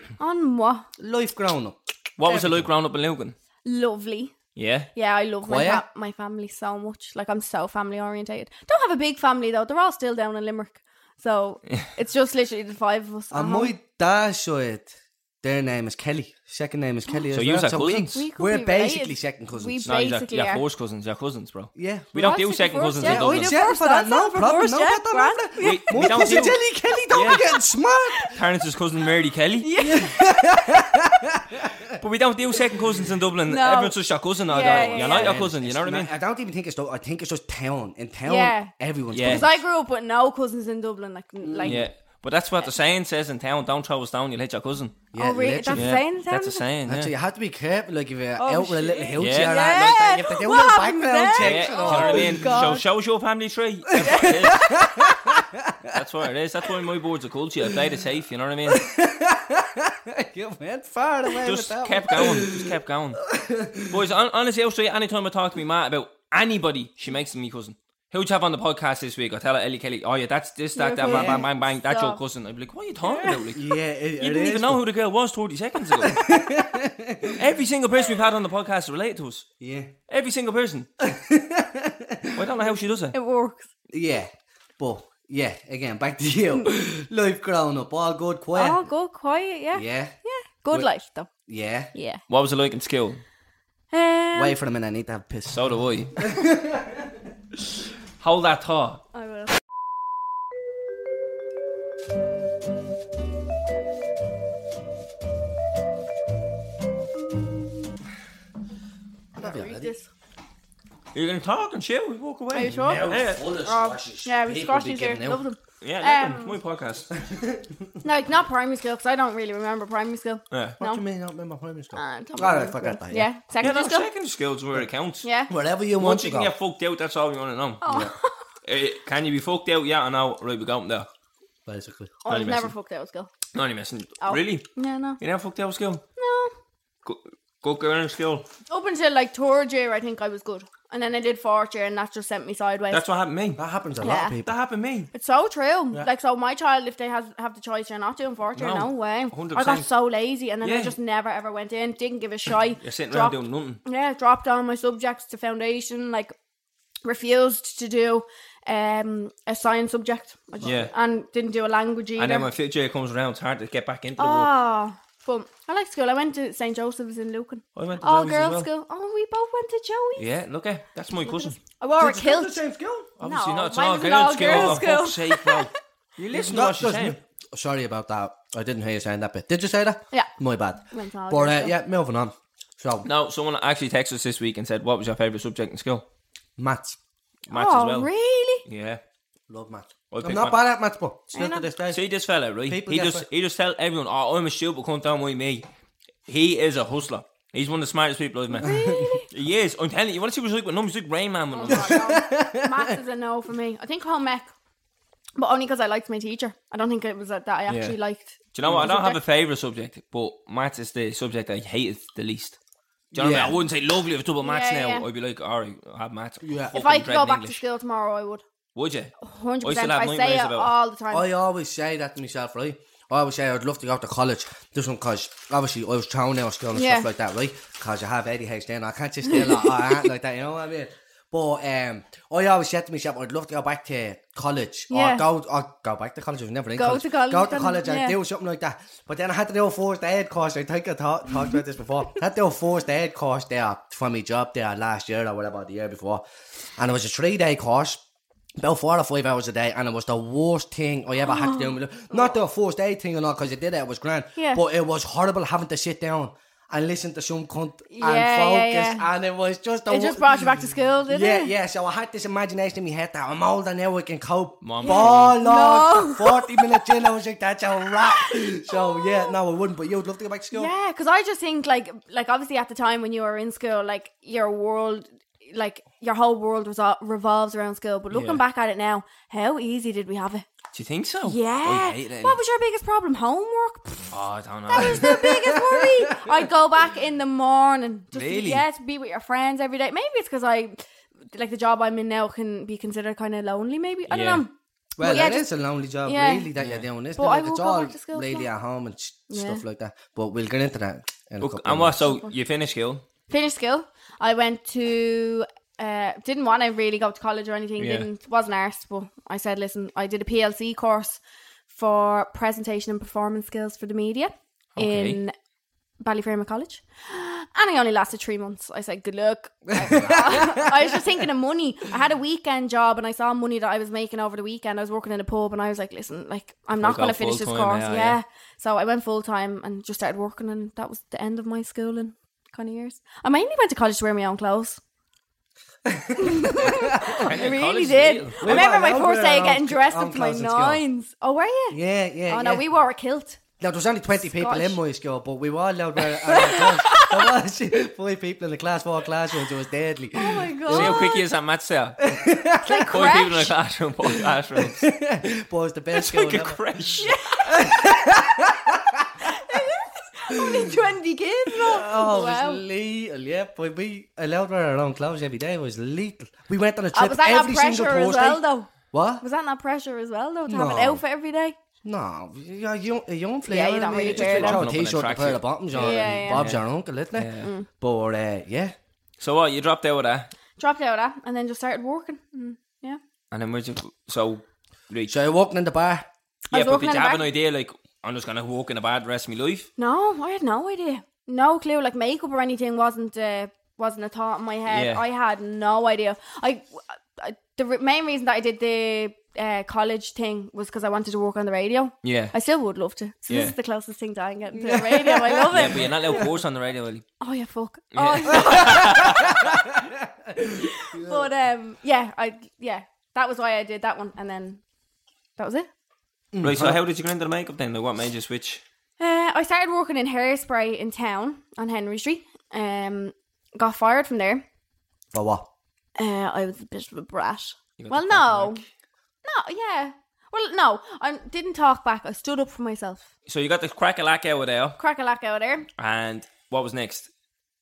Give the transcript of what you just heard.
On what? Life grown up. What was it like growing up in Lucan? Lovely. Yeah. Yeah, I love my, Quiet. fa- my family so much. Like, I'm so family orientated. Don't have a big family, though. They're all still down in Limerick. So it's just literally the five of us. at And home. my dad's side, their name is Kelly. Second name is Kelly. So as you well. are we- cousins? We could We're be basically related. second cousins. We No, you're, basically you're are. first cousins. You're cousins, bro. yeah. We don't I'd do say second first, cousins yeah. in Oh, you Dublin. do yeah, first, for that, that's no it, for problem. first, no, yeah, but grand. don't We- we don't do- Kelly, Kelly, don't Yeah. be getting smart. Terrence's cousin Mary Kelly. but we don't do second cousins in Dublin. No. Everyone's just your cousin. or Yeah, they're- yeah, you're yeah. not your cousin. You know what I mean? I don't even think it's. I think it's just town. In town, Yeah. everyone's Yeah. Because I grew up with no cousins in Dublin. Like, like Yeah. But that's what the saying says in town. Don't throw us down. You'll hit your cousin. Yeah, oh, really? That's literally. a Yeah, saying. that's a Sam? saying. So you Yeah. have to be careful, like if you're Oh, out with a little shit. hoochie Yeah. or that, like that, you Yeah. have to do a What little happened background there? Yeah, checks. you and know all. what I Oh, mean? So God. shows your family tree. That's what it is. That's what it is. That's why my board's a culture. I played it safe. You know what I mean? you went far away with Just that. kept one. going. Just kept going. Boys, hon- honestly, I'll say anytime I talk to my mate about anybody, she makes them my cousin. Who'd you have on the podcast this week? I tell her Ellie Kelly. Oh yeah, that's this, that, Your that, bang, bang, cousin. bang, bang. That's your Stop. cousin. I'd be like, what are you talking about? Like, Yeah, it, You it didn't even is, know but- who the girl was 30 seconds ago. Every single person we've had on the podcast is related to us. Yeah, Every single person. Well, I don't know how she does it. It works. yeah, but yeah. Again, back to you. Life growing up, all good, quiet. Oh, go quiet. Yeah. Yeah, Yeah. Good Wait. life, though. yeah. Yeah. What was it like in school? Um, Wait for a minute. I need to have piss. So do I. Hold that thought. I will. Read this. You're going to talk and shit. We walk away. Are you sure? Yeah, Oh, yeah, we squashes here. Love them. yeah let Um, them. It's my podcast. No, like not primary school because I don't really remember primary school. Yeah. No. Uh, What do you mean? I don't remember primary school. Uh, don't Alright, remember fuck primary that, school. yeah. Yeah, Yeah, secondary no, school. second skills where it counts. Yeah. Wherever you want Once to you can go. get fucked out, that's all you want to know. Oh, Eh, can you be fucked out? Yeah, I know. Right, we got there. Basically. I was Only never messing. fucked out at school. No, you missing. Oh. Really? Yeah, no, You never fucked out with school? no. Go, go girl in school. Up until like third year, I think I was good, and then I did fourth year, and that just sent me sideways. That's what happened to me. That happens to a lot of Yeah. people. That happened to me. It's so true. Like, so my child, if they has, have the choice, you're not doing fortune. No, No, way. 100%. I got so lazy, and then Yeah. I just never ever went in. Didn't give a shite. You're sitting dropped, around doing nothing. Yeah, dropped all my subjects to foundation. Like, refused to do um a science subject. I just- Yeah. and didn't do a language either. And then when fifth year comes around, it's hard to get back into the work. oh. But I like school. I went to St. Joseph's in Lucan. I went to All Joey's as girls well. school. Oh, we both went to Joey's. Yeah, look at that's my cousin. I wore a Did you go to kilt. the same school? Obviously No, not. It's mine all was an girls' all-girls school. For fuck's sake, bro. You It's listen to not what she's just saying. me- Oh, Sorry about that. I didn't hear you saying that bit. Did you say that? Yeah. My bad. Went all But uh, over. yeah, moving on. So, No, someone actually texted us this week and said, "What was your favourite subject in school?" maths. Maths oh, as well. really? Yeah. Love maths. I I'm pick not maths. bad at maths, but still Ain't to I? this day. See this fella, right? People he get just fed- he just tell everyone, "Oh, I'm a stupid, come down with me." He is a hustler. He's one of the smartest people I've met. Really? he is. I'm telling you. You want to see what he's like with numbers? He's like Rain Man with Oh, numbers. God, no. Maths is a no for me. I think home ec, but only because I liked my teacher. I don't think it was that, that I actually liked. Do you know what? I the don't have a subject. favourite subject, but maths is the subject I hated the least. Do you know what I Yeah. mean? I wouldn't say lovely if it's double maths Yeah, now. yeah. I'd be like, all right, I have maths. Yeah. If I could fucking go dread back to English. school tomorrow, I would. Would you? 100%. I still have I say nightmares it about Oh, it. all the time. I always say that to myself, right? I always say I'd love to go to college, just because obviously I was thrown out of school and Yeah. stuff like that, right? Because I have ADHD and I can't just stay like, oh, I ain't like that, you know what I mean? But um, I always said to myself, I'd love to go back to college Yeah. or go or go back to college. I've never in Go to college go to and- college and yeah. do something like that. But then I had to do a forced aid course. I think I talked talked about this before. I had to do a forced aid course there for my job there last year or whatever the year before, and it was a three day course about four or five hours a day, and it was the worst thing I ever had to do. in my life. Not the first day thing and all, because I did it, it was grand. Oh. Yeah. But it was horrible having to sit down and listen to some cunt and Yeah, yeah, focus, yeah. and it was just the It just wor- brought you back to school, didn't yeah, it? yeah. So I had this imagination in my head that I'm older now, I can cope. Mom. Ball No. 40 minutes in, I was like, that's a wrap. So yeah, no, I wouldn't, but you would love to go back to school. Yeah, because I just think like like obviously at the time when you were in school, like your world, like your whole world was all, revolves around school. But looking Yeah. back at it now, how easy did we have it? Do you think so? I oh, Yeah. hate it. What was your biggest problem? Homework. Pff, Oh, I don't know. That was the biggest worry. I'd go back in the morning. Just To, Really? yeah, to be with your friends every day. Maybe it's because I, like the job I'm in now, can be considered kind of lonely. Maybe I Yeah. don't know. Well, But yeah, that is just- a lonely job, yeah. really, that you're doing, isn't it? But I Like, will it's go all back to school really tomorrow. at home and sh- Yeah. stuff like that. But we'll get into that. In a Okay, couple of and minutes. what? So you finished school? finished school. I went to uh, didn't want to really go to college or anything. Yeah. Didn't wasn't arsed, but I said, listen, I did a PLC course for presentation and performance skills for the media Okay. in Ballyferma College, and I only lasted three months. I said, good luck. I was just thinking of money. I had a weekend job, and I saw money that I was making over the weekend. I was working in a pub, and I was like, listen, like I'm not go going to finish this full-time course. now, yeah. yeah. So I went full time and just started working, and that was the end of my schooling kind of years. I mainly went to college to wear my own clothes. I really did. I remember were my allowed to wear first day our getting own- dressed own up to my clothes in school. nines. Oh, were you? Yeah, yeah. Oh no, yeah. we wore a kilt. Now, there was only 20 people Scottish. in my school, but we were all allowed wearing our clothes. There was five people in the class, four classrooms. It was deadly. Oh my god! See how quick he is at maths there. Four people in a classroom, four classrooms. But it was the best It's school like a ever. crash. Only twenty kids. Oh, Oh, it wow. was lethal, yeah. But we allowed wear our own clothes every day. It was lethal. We went on a Oh, trip was that not every pressure single Thursday. as well, though? What? Was that not pressure as well, though, to have an No. outfit every day? No, you're a young, a young fella. Yeah, you know don't what I mean? really You care, just though. throw Up a in a t-shirt, and a tracksuit. pair of bottoms on, Yeah, and yeah. Mm. Bob's your uncle, isn't it? Yeah. But uh, yeah, So what? You dropped out of that, Dropped out of that and then just started working. Mm, yeah. and then where'd you? So, reach. so you're walking in the bar. I Yeah, was but did walking you in the have back- an idea? Like, I'm just gonna walk in a bad rest of my life. No, I had no idea. No clue. Like makeup or anything wasn't uh, wasn't a thought in my head. Yeah. I had no idea. I, I the re- main reason that I did the uh, college thing was because I wanted to work on the radio. Yeah. I still would love to. So Yeah. this is the closest thing that I can get to the radio. I love Yeah, it. but you're not allowed to post on the radio. Ellie. Oh yeah, fuck. Oh, yeah. but um, yeah, I yeah, that was why I did that one, and then that was it. Right. So, how did you get into the makeup then? Like, what made you switch? Uh, I started working in hairspray in town on Henry Street. Um, got fired from there. But what? Uh, I was a bit of a brat. got Well, the no, crack back. no, yeah. Well, no, I didn't talk back. I stood up for myself. So you got the crack a lack out of there, Crack a lack out there. and what was next?